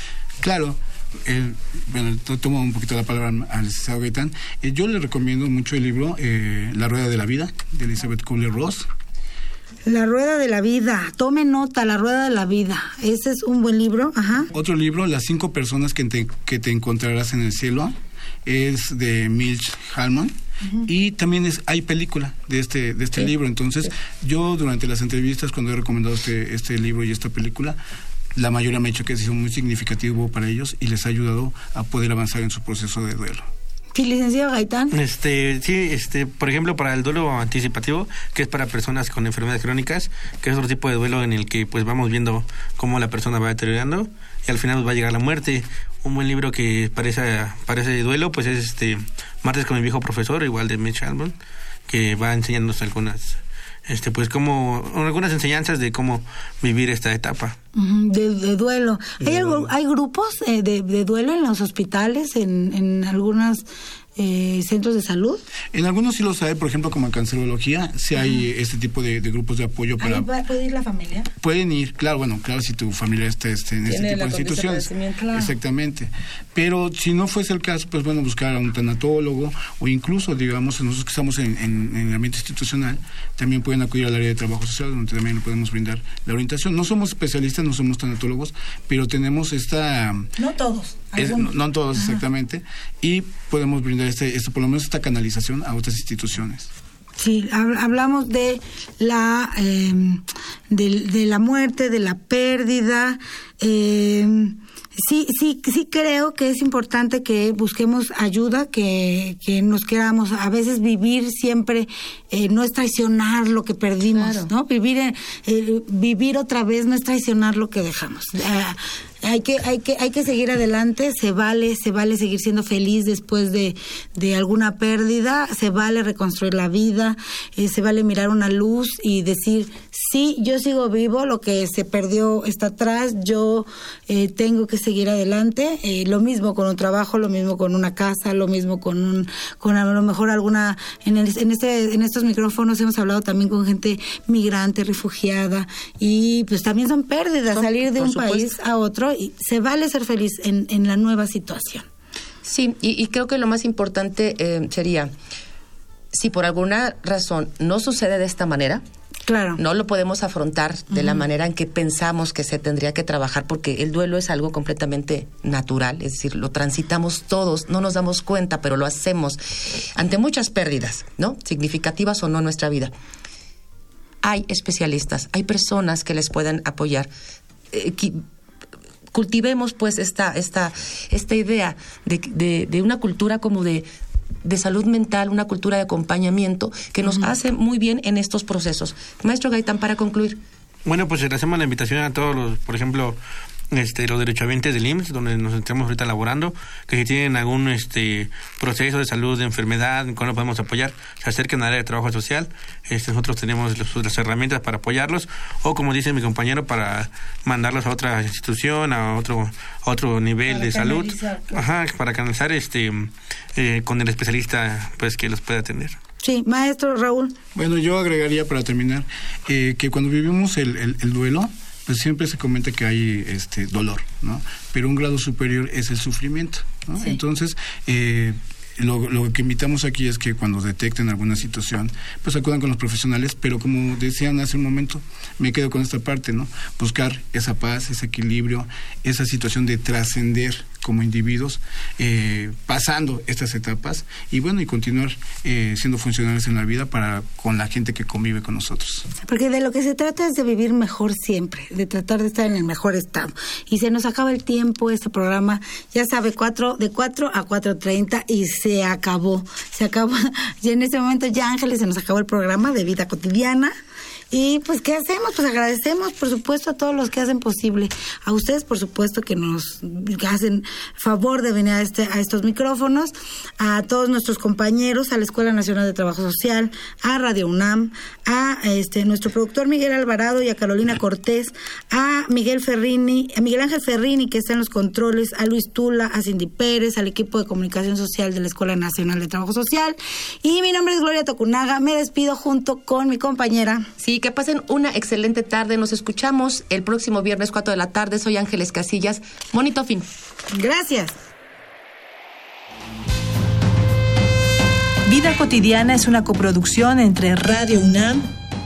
Claro. eh, bueno, to- tomo un poquito la palabra al licenciado Gaitán. Eh, yo le recomiendo mucho el libro eh, La Rueda de la Vida, de Elizabeth Kubler-Ross. La rueda de la vida, tome nota, la rueda de la vida. Ese es un buen libro, ajá. Otro libro, Las cinco personas que te, que te encontrarás en el cielo, es de Milch Hallman. Y también es, hay película de este, de este libro. Entonces, yo durante las entrevistas, cuando he recomendado este, este libro y esta película, la mayoría me ha dicho que ha sido muy significativo para ellos y les ha ayudado a poder avanzar en su proceso de duelo. Sí, licenciado Gaitán. Este, sí, este, por ejemplo, para el duelo anticipativo, que es para personas con enfermedades crónicas, que es otro tipo de duelo en el que pues vamos viendo cómo la persona va deteriorando y al final va a llegar la muerte. Un buen libro que para, esa, para ese duelo, pues es este Martes con mi viejo profesor, igual de Mitch Albon, que va enseñándonos algunas este pues como algunas enseñanzas de cómo vivir esta etapa. De, de duelo. ¿Hay, algo- hay grupos eh, de, de duelo en los hospitales, en, en algunas eh, centros de salud? En algunos sí los hay, por ejemplo, como en cancerología, sí hay este tipo de, grupos de apoyo para... ¿Puede ir la familia? Pueden ir, claro, bueno, claro, si tu familia está este, en este tipo de instituciones. Exactamente. Pero si no fuese el caso, pues bueno, buscar a un tanatólogo o incluso, digamos, nosotros que estamos en, en, el ambiente institucional, también pueden acudir al área de trabajo social, donde también le podemos brindar la orientación. No somos especialistas, no somos tanatólogos, pero tenemos esta... No todos. No, todos, exactamente. Y podemos brindar este, este, por lo menos esta canalización a otras instituciones. Sí, hablamos de la em, de, la muerte, de la pérdida. Eh, sí, sí, sí creo que es importante que busquemos ayuda, que, que nos queramos a veces vivir siempre, eh, no es traicionar lo que perdimos, ¿no? Vivir, eh, vivir otra vez no es traicionar lo que dejamos. Ah, hay que, hay que, hay que seguir adelante, se vale, se vale seguir siendo feliz después de, de alguna pérdida, se vale reconstruir la vida, eh, se vale mirar una luz y decir, sí, yo sigo vivo, lo que se perdió está atrás, yo eh, tengo que seguir adelante, eh, lo mismo con un trabajo, lo mismo con una casa, lo mismo con un, con a lo mejor alguna, en, en, este, en estos micrófonos hemos hablado también con gente migrante, refugiada, y pues también son pérdidas, salir de un país a otro y se vale ser feliz en, en la nueva situación. Sí, y, creo que lo más importante eh, sería, si por alguna razón no sucede de esta manera, Claro. No lo podemos afrontar de la manera en que pensamos que se tendría que trabajar, porque el duelo es algo completamente natural, es decir, lo transitamos todos, no nos damos cuenta, pero lo hacemos ante muchas pérdidas, ¿no? Significativas o no en nuestra vida. Hay especialistas, hay personas que les pueden apoyar. Eh, cultivemos pues esta, esta, esta idea de, de, una cultura como de, de salud mental, una cultura de acompañamiento que nos hace muy bien en estos procesos. Maestro Gaitán, para concluir. Bueno, pues le hacemos la invitación a todos los, por ejemplo, este, los derechohabientes del IMSS, donde nos estamos ahorita laborando, que si tienen algún este, proceso de salud, de enfermedad, cómo podemos apoyar, se acerquen al área de trabajo social. Este, nosotros tenemos las herramientas para apoyarlos, o como dice mi compañero, para mandarlos a otra institución, a otro, otro nivel de salud, Ajá, para canalizar este, eh, con el especialista pues que los pueda atender. Sí, maestro Raúl. Bueno, yo agregaría para terminar eh, que cuando vivimos el, el duelo, pues siempre se comenta que hay este dolor, ¿no? Pero un grado superior es el sufrimiento, ¿no? Entonces, eh, lo, que invitamos aquí es que cuando detecten alguna situación, pues acudan con los profesionales, pero como decían hace un momento, me quedo con esta parte, ¿no? Buscar esa paz, ese equilibrio, esa situación de trascender como individuos, eh, pasando estas etapas y bueno, y continuar eh, siendo funcionales en la vida para con la gente que convive con nosotros. Porque de lo que se trata es de vivir mejor siempre, de tratar de estar en el mejor estado. Y se nos acaba el tiempo, este programa, ya sabe, cuatro, de 4 a 4.30 y se acabó, se acabó. Y en este momento ya Ángeles se nos acabó el programa de vida cotidiana. Y pues, ¿qué hacemos? Pues agradecemos, por supuesto, a todos los que hacen posible. A ustedes, por supuesto, que nos hacen favor de venir a, este, a estos micrófonos. A todos nuestros compañeros, a la Escuela Nacional de Trabajo Social, a Radio UNAM, a este nuestro productor Miguel Alvarado y a Carolina Cortés, a Miguel Ferrini, a Miguel Ángel Ferrini, que está en los controles, a Luis Tula, a Cindy Pérez, al equipo de comunicación social de la Escuela Nacional de Trabajo Social. Y mi nombre es Gloria Tocunaga. Me despido junto con mi compañera. Sí, que pasen una excelente tarde. Nos escuchamos el próximo viernes 4 de la tarde. Soy Ángeles Casillas. Bonito fin. Gracias. Vida cotidiana es una coproducción entre Radio UNAM